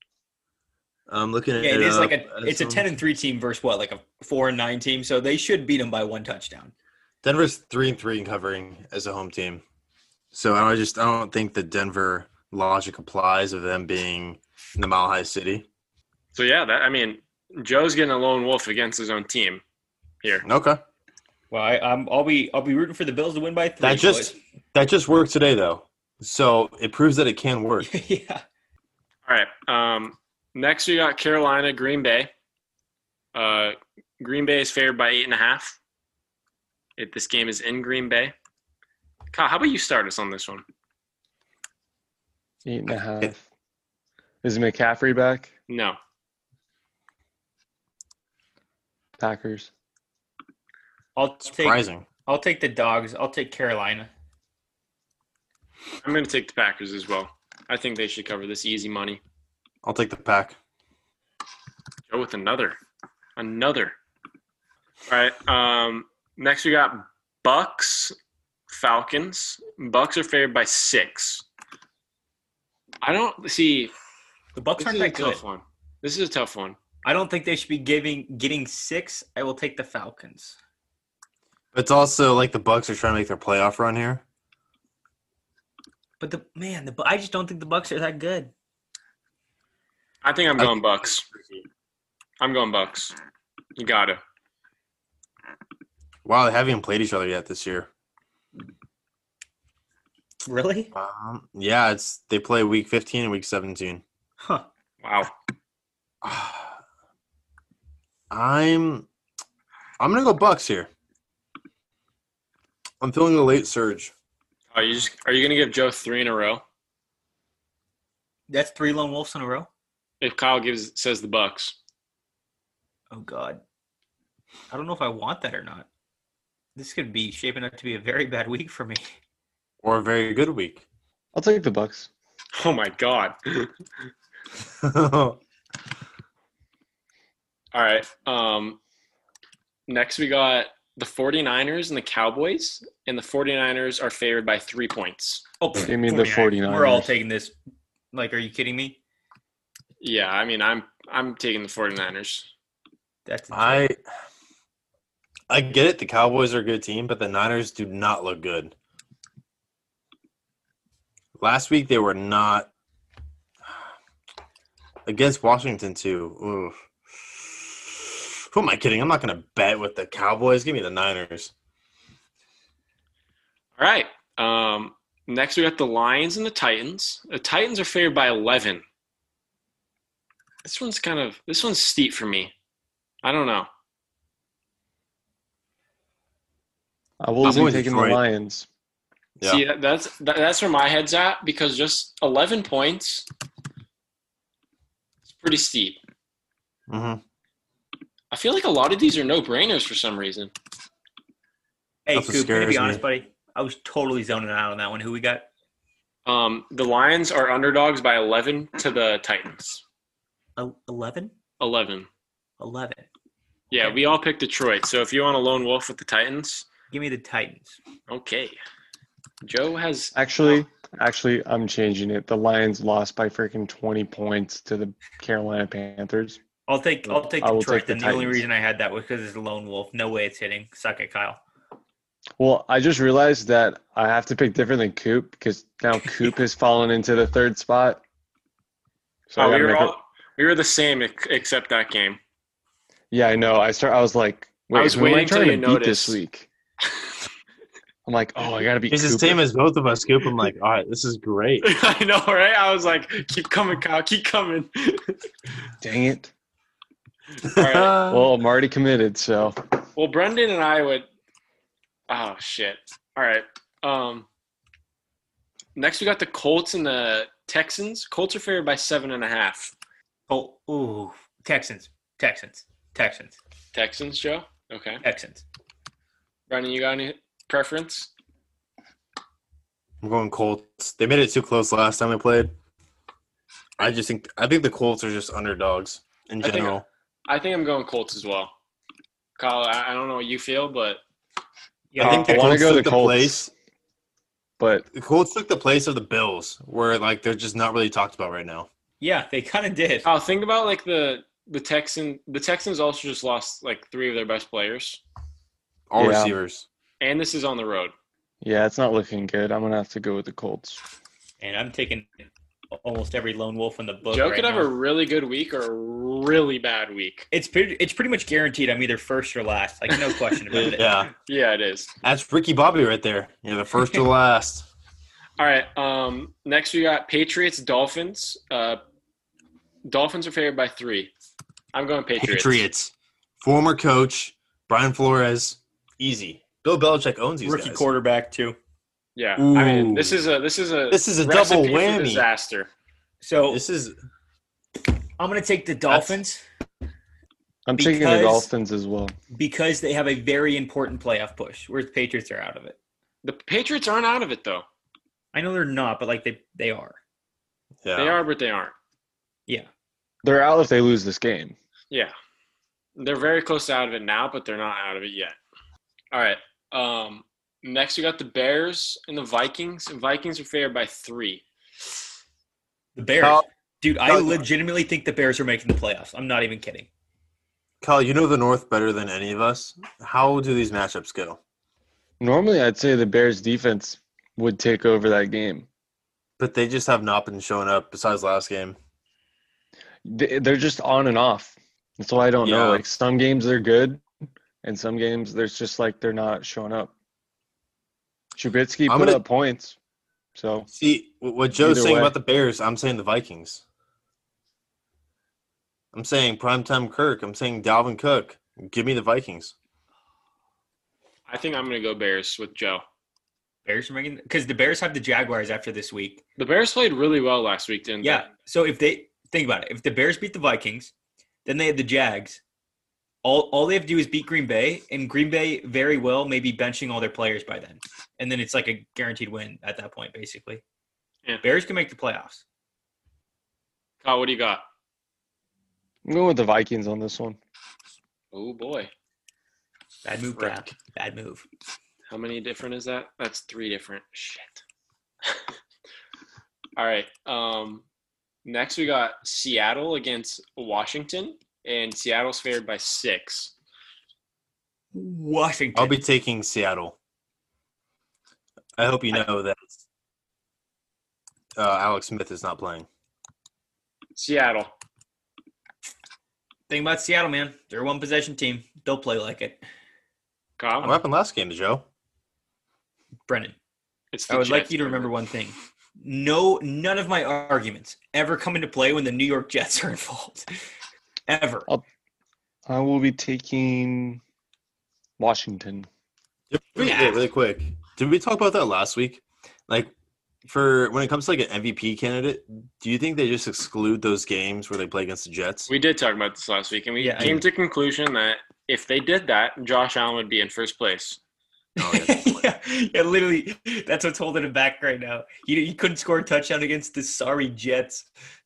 I'm looking at Yeah, it is up like a as it's a I'm- ten and three team versus what like a four and nine team, so they should beat them by one touchdown. Denver's three and three in covering as a home team, so I don't- I just I don't think the Denver logic applies of them being in the Mile High City. So yeah, that I mean, Joe's getting a lone wolf against his own team here. Okay, Well, I, I'm I'll be I'll be rooting for the Bills to win by three. that just that just worked today though, so it proves that it can work. boys. yeah. All right. Um, next we got Carolina, Green Bay. Uh, Green Bay is favored by eight and a half. If this game is in Green Bay, Kyle, how about you start us on this one? Eight and a half. Is McCaffrey back? No, Packers. I'll take Surprising. I'll take the dogs. I'll take Carolina. I'm going to take the Packers as well. I think they should cover this easy money. I'll take the pack. Go with another, another. All right. Um, next we got Bucks, Falcons. Bucks are favored by six. I don't see. The Bucks This aren't is a that good. tough one. This is a tough one. I don't think they should be giving getting six. I will take the Falcons. But it's also like the Bucks are trying to make their playoff run here. But the man, the Bu- I just don't think the Bucks are that good. I think I'm I- going Bucks. I'm going Bucks. You gotta. Wow, they haven't even played each other yet this year. Really? Um, yeah, it's they play week 15 and week 17. Huh. Wow. I'm I'm gonna go Bucks here. I'm feeling a late surge. Are Uh, you just, are you gonna give Joe three in a row? That's three lone wolves in a row. If Kyle gives says the Bucks, Oh God. I don't know if I want that or not. This could be shaping up to be a very bad week for me. Or a very good week. I'll take the Bucks. oh my God. All All right. Um, next we got the 49ers and the Cowboys, and the 49ers are favored by three points. Oh, Give me the 49ers. We're all taking this. Like, are you kidding me? Yeah, I mean, I'm I'm taking the 49ers. That's I I get it, the Cowboys are a good team, but the Niners do not look good. Last week they were not against Washington too. Oof. Who am I kidding? I'm not gonna bet with the Cowboys. Give me the Niners. All right. Um, next we got the Lions and the Titans. The Titans are favored by 11. This one's kind of this one's steep for me. I don't know. I wasn't with taking Detroit. the Lions. Yeah. See, that, that's that, that's where my head's at because just 11 points. It's pretty steep. Mm-hmm. I feel like a lot of these are no brainers for some reason. Hey, That's what Coop, can I scares be honest, me. buddy? I was totally zoning out on that one. Who we got? Um, the Lions are underdogs by 11 to the Titans. El- 11? 11. 11. Yeah, we all picked Detroit. So if you want a lone wolf with the Titans, Give me the Titans. okay. Joe has Actually, actually, I'm changing it. The Lions lost by freaking 20 points to the Carolina Panthers. I'll take I'll take I will Detroit. take the then the only Titans. reason I had that was because it's a lone wolf. No way it's hitting. Suck it, Kyle. Well, I just realized that I have to pick different than Coop because now Coop has fallen into the third spot. So I Oh, we gotta were make all up- we were the same ex- except that game. Yeah, I know. I start. I was like, wait, was who am I waiting till trying to you beat this noticed. week? I'm like, oh, I gotta beat. He's as Cooper. tame as both of us, Coop. I'm like, all right, this is great. I know, right? I was like, keep coming, Kyle, keep coming. Dang it! all right. Uh. Well, I'm already committed, so Well, Brendan and I would. Oh shit! All right. Um. Next, we got the Colts and the Texans. Colts are favored by seven and a half. Oh, ooh, Texans, Texans, Texans, Texans, Joe. Okay. Texans. Brendan, you got any preference? I'm going Colts. They made it too close last time we played. I just think I think the Colts are just underdogs in I think- general. I think I'm going Colts as well. Kyle, I, I don't know what you feel, but I think, I the wanna Colts go took the the Colts. place. but The Colts took the place of the Bills, where like they're just not really talked about right now. Yeah, they kind of did. oh, think about like the the Texan. The Texans also just lost like three of their best players, All Yeah. receivers. and this is on the road. yeah, it's not looking good. I'm gonna have to go with the Colts. And I'm taking almost every lone wolf in the book. Joe right could have now. a really good week or a really bad week. It's pretty. It's pretty much guaranteed. I'm either first or last. Like no question about it. Yeah, Yeah, it is. that's Ricky Bobby right there. You're the first or last. All right. Um, next, we got Patriots, Dolphins. Uh, Dolphins are favored by three. I'm going Patriots. Patriots. Former coach Brian Flores. Easy. Bill Belichick owns these Rookie guys. quarterback too. Yeah. I mean, Ooh. this is a this is a This is a double recipe for whammy. disaster. So This is I'm going to take the Dolphins I'm taking the Because- Dolphins as well. because they have a very important playoff push, whereas the Patriots are out of it. The Patriots aren't out of it though. I know they're not, but like they they are. yeah. They are, but they aren't. They're out if they lose this game. Yeah. They're very close to out of it now, but they're not out of it yet. All right. Um, next, we got the Bears and the Vikings. Vikings are favored by three. The Bears, Kyle- dude. I Kyle- legitimately think the Bears are making the playoffs. I'm not even kidding. Kyle, you know the North better than any of us. How do these matchups go? Normally, I'd say the Bears defense would take over that game. But they just have not been showing up besides last game. They- They're just on and off. That's why I don't Yeah. know. Like some games they're good, and some games there's just like they're not showing up. Trubisky I'm put gonna- up points, so See, wh- what Joe's Either saying way. about the Bears, I'm saying the Vikings. I'm saying primetime Kirk. I'm saying Dalvin Cook. Give me the Vikings. I think I'm going to go Bears with Joe. Bears are making because the Bears have the Jaguars after this week. The Bears played really well last week, didn't Yeah. So if they think about it, if the Bears beat the Vikings, then they have the Jags. All all they have to do is beat Green Bay, and Green Bay very well may be benching all their players by then, and then it's like a guaranteed win at that point, basically. Yeah. Bears can make the playoffs. they? Kyle, what do you got? I'm going with the Vikings on this one. Oh boy. Bad move, Frick. Brad. Bad move. How many different is that? That's three different. Shit. All right. Um next we got Seattle against Washington and Seattle's favored by 6. Washington. I'll be taking Seattle. I hope you know that uh, Alex Smith is not playing. Seattle. Thing about Seattle, man, they're a one possession team. They'll play like it. What Kyle. Um, happened last game to Joe? Brennan, It's I would like Jets, you to Brendan. remember one thing. no none of my arguments ever come into play when the New York Jets are involved. ever. I will be taking Washington. Did we, Yeah. wait, really quick. Did we talk about that last week? Like, for when it comes to like an MVP candidate, do you think they just exclude those games where they play against the Jets? We did talk about this last week, and we Yeah, I came to conclusion that if they did that, Josh Allen would be in first place. Oh, yeah. yeah, yeah, literally, that's what's holding him back right now. He, he couldn't score a touchdown against the sorry Jets.